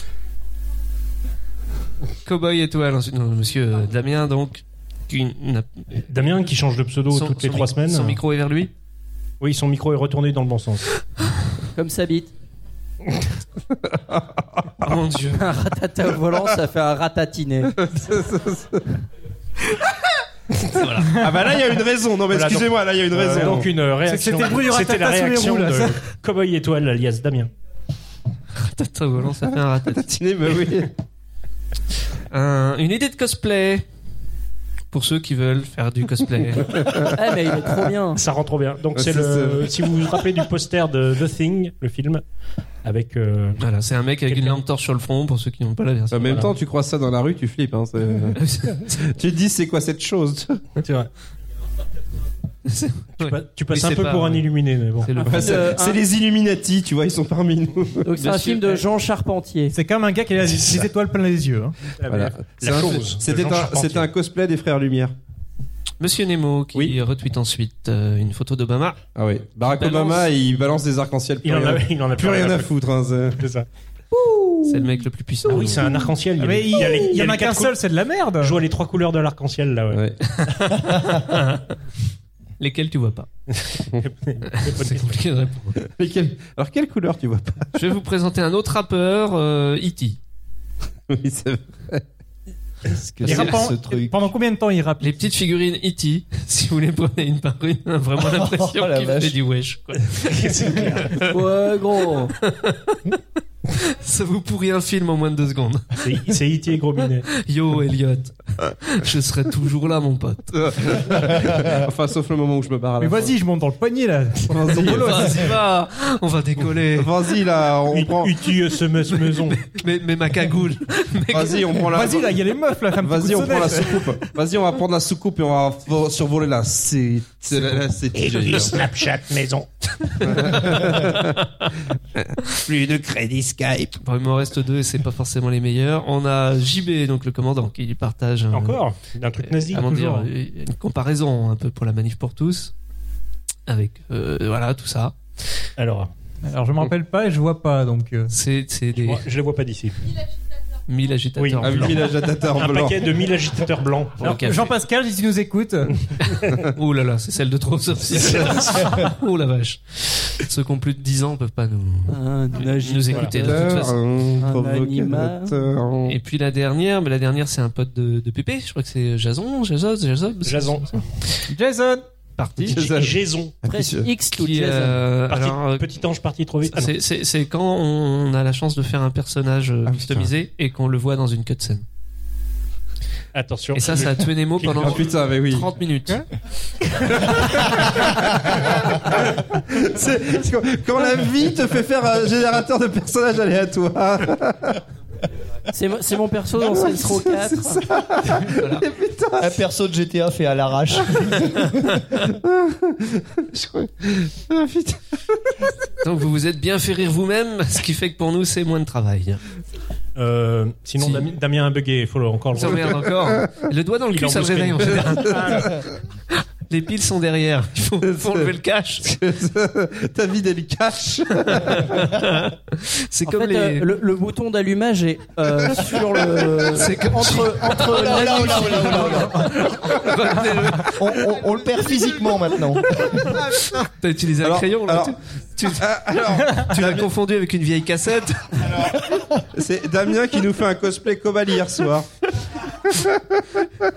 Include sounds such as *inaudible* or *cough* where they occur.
Cowboy étoile ensuite non, monsieur euh, Damien donc qui n'a- Damien qui change de pseudo son- toutes les son trois mi- semaines. Son micro est vers lui. Oui, son micro est retourné dans le bon sens. Comme sa bite. Oh mon dieu. Un ratata au volant, ça fait un ratatiné. Ah bah là il y a une raison. Non mais Voilà, excusez-moi, là il y a une Euh, raison. donc une euh, réaction. C'était le bruit du C'était la ratata sur les réaction roues, là, de Cowboy Étoile alias Damien. Tata au volant, ça fait un ratat. Tiné, bah oui. Un- une idée de cosplay pour ceux qui veulent faire du cosplay. Eh, mais il est trop *laughs* bien. Ça rend trop bien. Donc Ah, c'est c'est le. Si vous vous rappelez du poster de The Thing, le film, avec. euh, voilà, c'est un mec avec une Quelqu'un. lampe torche sur le front pour ceux qui n'ont pas la version. *laughs* En même Voilà. temps, tu croises ça dans la rue, tu flippes. Hein, c'est- *laughs* *laughs* tu te dis c'est quoi cette chose tu, pas- bah, tu passes Oui, un c'est peu pas- pour un illuminé, mais bon. C'est le Enfin, Euh, C'est un- c'est les Illuminati, tu vois, ils sont parmi nous. Donc c'est un Monsieur- film de Jean Charpentier. C'est comme un gars qui a des des étoiles plein les yeux. hein. Ah, Voilà. C'est un- chose de C'était Jean un, Charpentier. c'était un cosplay des frères Lumière. Monsieur Nemo qui Oui. retweet ensuite euh, une photo d'Obama. Ah oui. Barack Balance. Obama, il balance des arcs-en-ciel. Il plus en a, rien- il en a plus rien à foutre. hein, c'est- C'est ça. C'est le mec le plus puissant. Ah oui, c'est un arc-en-ciel. Mais les- il les- il y en les a qu'un quatre seul, c'est de la merde. cou- Je vois les trois couleurs de l'arc-en-ciel là. Ouais. Ouais. Lesquels tu vois pas C'est compliqué de répondre. Mais quel- Alors quelle couleur tu vois pas Je vais vous présenter un autre rappeur, euh, E.T. Oui, c'est vrai. Qu'est-ce que Il c'est rappe en- ce truc Pendant combien de temps il rappe Les petites figurines E.T. *laughs* Si vous les prenez une par une, on a *laughs* vraiment l'impression Oh, la qu'il fait vache. du wesh. *laughs* quoi. Ouais, gros. Ça vous pourrit un film en moins de deux secondes. C'est- C'est E.T. et Gros Minet. Yo Elliot, je serai toujours là mon pote. *laughs* Enfin, sauf le moment où je me barre. à la Mais fin. vas-y, je monte dans le poignet là. Vas-y. Vas-y va, on va décoller. Vas-y là, on prend. E.T. se me- maison. Mais, mais ma cagoule. Mais- Vas-y, on prend la. Vas-y, là, il y a les meufs là. fais un petit coup Vas-y, de on prend la sonnette. soucoupe. Vas-y, on va prendre la soucoupe et on va vo- survoler la c'est la, la- c'est- Et *laughs* du Snapchat maison. plus de crédit Skype. Bon, il m'en reste deux et c'est pas forcément les meilleurs. On a JB, donc le commandant, qui partage. un- Encore D'un euh, truc nazi. comment dire, toujours. hein. euh, une comparaison un peu pour la manif pour tous. Avec, euh, voilà, tout ça. Alors, Alors je me rappelle pas et je vois pas donc. euh, C'est c'est des moi, je les vois pas d'ici. 1000 agitateurs. Oui. en Un blanc. village Un en blanc. paquet de 1000 agitateurs blancs. Pour le café. Jean-Pascal, si tu nous écoutes, euh, Oh là là, c'est celle de trop sauf si- *laughs* Oh la vache. Ceux qui ont plus de 10 ans peuvent pas nous, Un Ah, nous écouter de toute façon. Un animal. provocateur. Et puis la dernière, mais la dernière c'est un pote de, de Pépé, je crois que c'est Jason, Jason, Jason. Jason. Jason. Parti. Jason. Jason. Ah, Presse X tout Qui, Jason. euh, Parti- alors, euh, petit ange parti trop vite. Ah non. c'est- c'est c'est quand on a la chance de faire un personnage euh, Ah, customisé et qu'on le voit dans une cutscene. Attention. Et ça, ça a tué *laughs* Nemo Ah pendant putain, mais oui. *laughs* 30 minutes. C'est c'est quand, quand la vie te fait faire un générateur de personnages aléatoires. C'est mo- c'est mon perso *laughs* dans Saints Row 4. Un perso de GTA fait à l'arrache. Je crois- Ah, putain. Donc vous vous êtes bien fait rire vous-même, ce qui fait que pour nous c'est moins de travail. Euh, sinon, Si. Dami- Damien a bugué, il faut le- encore le Ça merde encore. Le doigt dans le Il cul, en ça le bouge réveille en pas. général. Les piles sont derrière. Il faut, faut enlever le cash. *laughs* Ta vie délicate. C'est En comme fait, les. euh, le, le bouton d'allumage est *laughs* euh, sur le. C'est comme- entre entre Oh là, oh là, oh là, oh là, oh là. On, on- on le perd physiquement maintenant. T'as utilisé un Alors, crayon là alors- Tu, tu- Ah, alors, tu l'as confondu avec une vieille cassette. c'est Damien qui nous fait un cosplay Cobali hier soir.